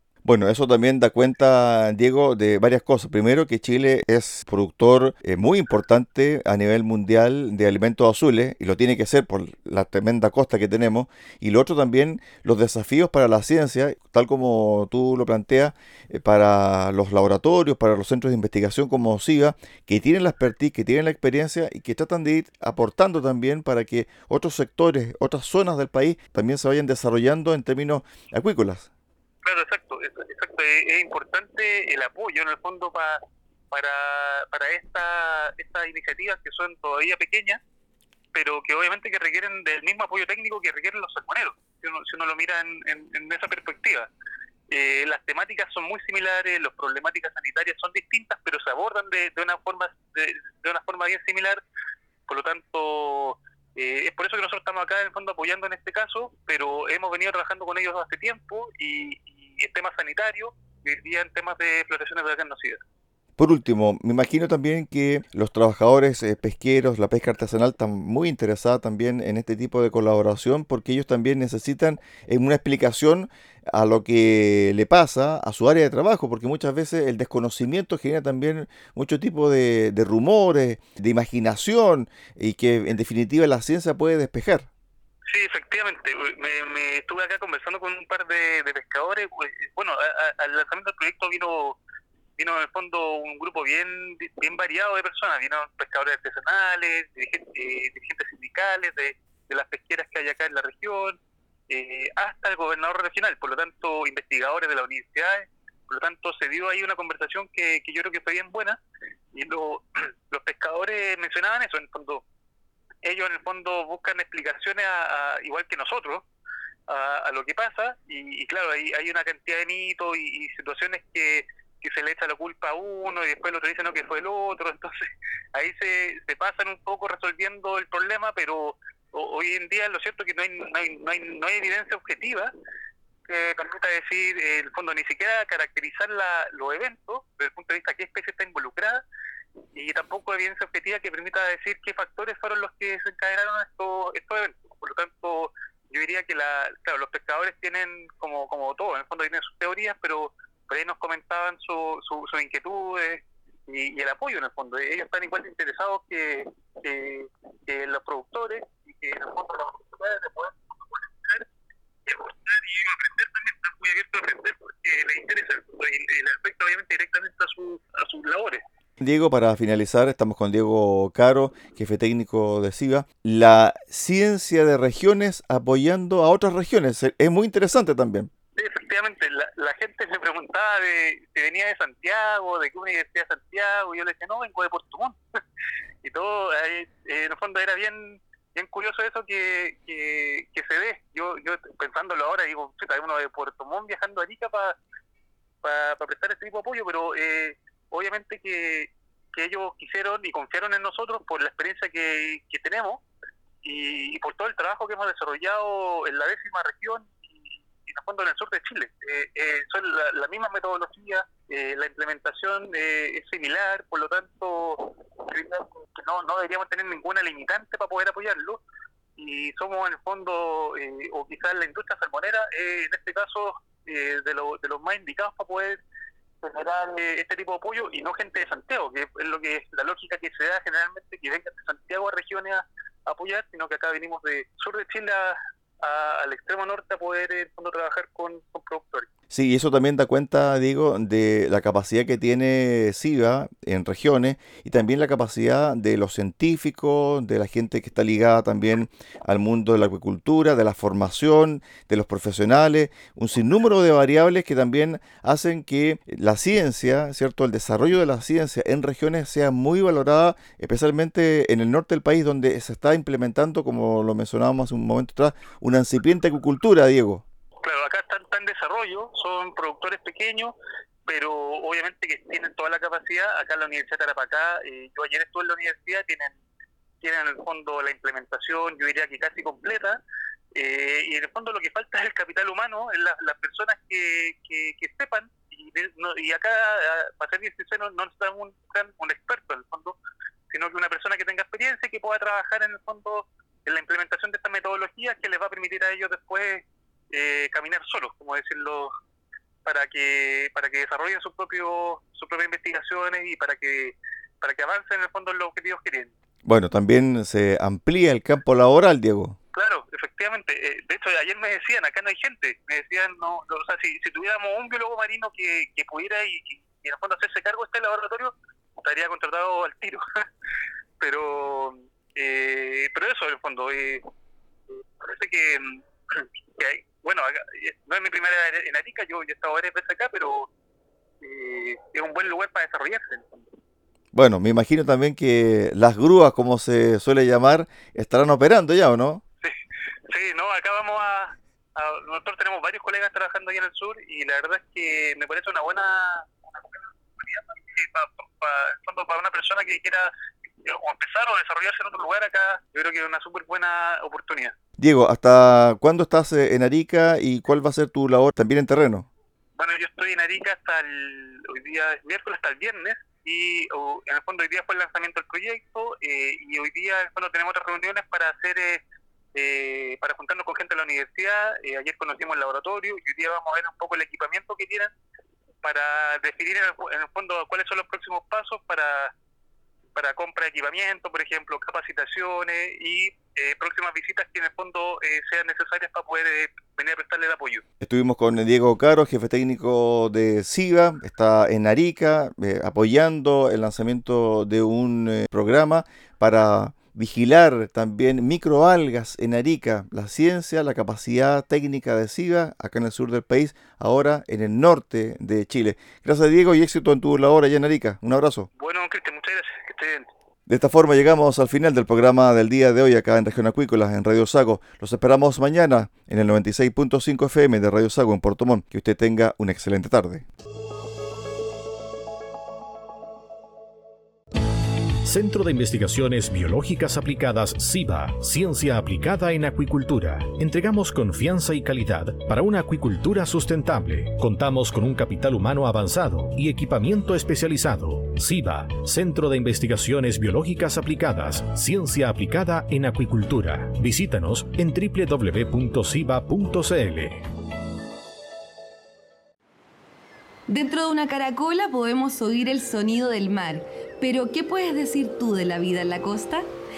Bueno, eso también da cuenta, Diego, de varias cosas. Primero, que Chile es productor eh, muy importante a nivel mundial de alimentos azules y lo tiene que ser por la tremenda costa que tenemos. Y lo otro también, los desafíos para la ciencia, tal como tú lo planteas, eh, para los laboratorios, para los centros de investigación como SIGA, que tienen la expertise, que tienen la experiencia y que tratan de ir aportando también para que otros sectores, otras zonas del país también se vayan desarrollando en términos acuícolas. Exacto, exacto. Es, importante el apoyo en el fondo para para esta, estas iniciativas que son todavía pequeñas, pero que obviamente que requieren del mismo apoyo técnico que requieren los salmoneros, si uno, si uno lo mira en, en, esa perspectiva. Eh, las temáticas son muy similares, las problemáticas sanitarias son distintas, pero se abordan de, de una forma de, de, una forma bien similar. Por lo tanto, eh, es por eso que nosotros estamos acá en el fondo apoyando en este caso, pero hemos venido trabajando con ellos hace tiempo y, en temas sanitarios y en temas de explotaciones de. Por último, me imagino también que los trabajadores eh, pesqueros, la pesca artesanal, están muy interesados también en este tipo de colaboración porque ellos también necesitan eh, una explicación a lo que le pasa a su área de trabajo, porque muchas veces el desconocimiento genera también mucho tipo de, rumores, de imaginación y que en definitiva la ciencia puede despejar. Sí, efectivamente. Me, estuve acá conversando con un par de, pescadores. Bueno, al lanzamiento del proyecto vino vino en el fondo un grupo bien bien variado de personas, vino pescadores artesanales, dirigentes, eh, dirigentes sindicales de, las pesqueras que hay acá en la región, eh, hasta el gobernador regional, por lo tanto investigadores de las universidades, por lo tanto se dio ahí una conversación que, yo creo que fue bien buena y los pescadores mencionaban eso, en el fondo ellos en el fondo buscan explicaciones a, igual que nosotros a, lo que pasa y, claro, hay, hay una cantidad de mitos y situaciones que que se le echa la culpa a uno y después el otro dice no que fue el otro, entonces ahí se, se pasan un poco resolviendo el problema, pero hoy en día lo cierto es que no hay, no hay, no hay, no hay evidencia objetiva que permita decir, en el fondo, ni siquiera caracterizar la, los eventos desde el punto de vista de qué especie está involucrada y tampoco evidencia objetiva que permita decir qué factores fueron los que desencadenaron estos, estos eventos. Por lo tanto, yo diría que la, claro, los pescadores tienen, como, como todo, en el fondo tienen sus teorías, pero por ahí nos comentaban sus su, inquietudes y, el apoyo en el fondo. Ellos están igual de interesados que, que, los productores y que en el fondo las autoridades de poder y y aprender también, están muy abiertos a aprender porque les interesa y les afecta obviamente directamente a, su, a sus labores. Diego, para finalizar, estamos con Diego Caro, jefe técnico de SIVA. La ciencia de regiones apoyando a otras regiones. Es muy interesante también. Sí, efectivamente, la, gente me preguntaba de si venía de Santiago, de qué universidad de Santiago, y yo le decía, no, vengo de Puerto Montt. y todo, eh, en el fondo era bien bien curioso eso que, que, se ve. Yo yo pensándolo ahora, digo, hay uno de Puerto Montt viajando a Arica para para prestar este tipo de apoyo, pero eh, obviamente que, que ellos quisieron y confiaron en nosotros por la experiencia que, que tenemos y, por todo el trabajo que hemos desarrollado en la décima región y en el fondo en el sur de Chile. Eh, eh, son la, misma metodología, eh, la implementación es similar, por lo tanto no, no deberíamos tener ninguna limitante para poder apoyarlo y somos en el fondo, o quizás la industria salmonera, en este caso, de, de los más indicados para poder generar eh, este tipo de apoyo y no gente de Santiago, que es lo que es la lógica que se da generalmente que vengan de Santiago a regiones a, apoyar, sino que acá venimos de sur de Chile al extremo norte a poder fondo trabajar con productores. Sí, y eso también da cuenta, digo, de la capacidad que tiene SIVA en regiones y también la capacidad de los científicos, de la gente que está ligada también al mundo de la acuicultura, de la formación, de los profesionales, un sinnúmero de variables que también hacen que la ciencia, ¿cierto? El desarrollo de la ciencia en regiones sea muy valorada, especialmente en el norte del país donde se está implementando, como lo mencionábamos hace un momento atrás, una incipiente acuicultura, Diego. Claro, acá están, en desarrollo, son productores pequeños, pero obviamente que tienen toda la capacidad. Acá en la Universidad de Tarapacá, eh, yo ayer estuve en la universidad, tienen, tienen en el fondo la implementación, yo diría que casi completa, eh, y en el fondo lo que falta es el capital humano, las personas que, que, sepan, y, y acá, para ser sincero, no necesitamos un, un experto en el fondo, sino que una persona que tenga experiencia y que pueda trabajar en el fondo en la implementación de esta metodología que les va a permitir a ellos después eh, caminar solos, como decirlo, para que para que desarrollen sus propios sus propias investigaciones y para que para que avancen en el fondo en los objetivos que tienen. Bueno, también se amplía el campo laboral, Diego. Claro, efectivamente. Eh, de hecho, ayer me decían, acá no hay gente. Me decían, no, o sea, si, si tuviéramos un biólogo marino que, que pudiera y, y, en el fondo hacerse cargo de este laboratorio, estaría contratado al tiro. pero eh, pero eso, en el fondo, eh, parece que, que hay, bueno, no es mi primera en Arica, yo, he estado varias veces acá, pero eh, es un buen lugar para desarrollarse. Bueno, me imagino también que las grúas, como se suele llamar, estarán operando ya, ¿o no? Sí, sí no, acá vamos a, Nosotros tenemos varios colegas trabajando ahí en el sur y la verdad es que me parece una buena, una buena oportunidad para, una persona que quiera o empezar o desarrollarse en otro lugar acá, yo creo que es una súper buena oportunidad. Diego, ¿hasta cuándo estás eh, en Arica y cuál va a ser tu labor también en terreno? Bueno, yo estoy en Arica hasta el, hoy día es miércoles hasta el viernes y en el fondo hoy día fue el lanzamiento del proyecto eh, y hoy día en fondo tenemos otras reuniones para hacer eh, para juntarnos con gente de la universidad. ayer conocimos el laboratorio y hoy día vamos a ver un poco el equipamiento que tienen para definir en el fondo cuáles son los próximos pasos para para compra de equipamiento, por ejemplo, capacitaciones y eh, próximas visitas que en el fondo eh, sean necesarias para poder eh, venir a prestarle el apoyo. Estuvimos con Diego Caro, jefe técnico de SIVA, está en Arica apoyando el lanzamiento de un programa para vigilar también microalgas en Arica, la ciencia, la capacidad técnica de SIVA acá en el sur del país, ahora en el norte de Chile. Gracias Diego y éxito en tu labor allá en Arica. Un abrazo. Bueno, Cristian, muchas gracias. De esta forma llegamos al final del programa del día de hoy acá en Región Acuícola, en Radio Sago. Los esperamos mañana en el 96.5 FM de Radio Sago en Puerto Montt. Que usted tenga una excelente tarde. Centro de Investigaciones Biológicas Aplicadas CIBA, Ciencia Aplicada en Acuicultura. Entregamos confianza y calidad para una acuicultura sustentable. Contamos con un capital humano avanzado y equipamiento especializado. CIBA, Centro de Investigaciones Biológicas Aplicadas, Ciencia Aplicada en Acuicultura. Visítanos en www.ciba.cl. Dentro de una caracola podemos oír el sonido del mar, pero ¿qué puedes decir tú de la vida en la costa?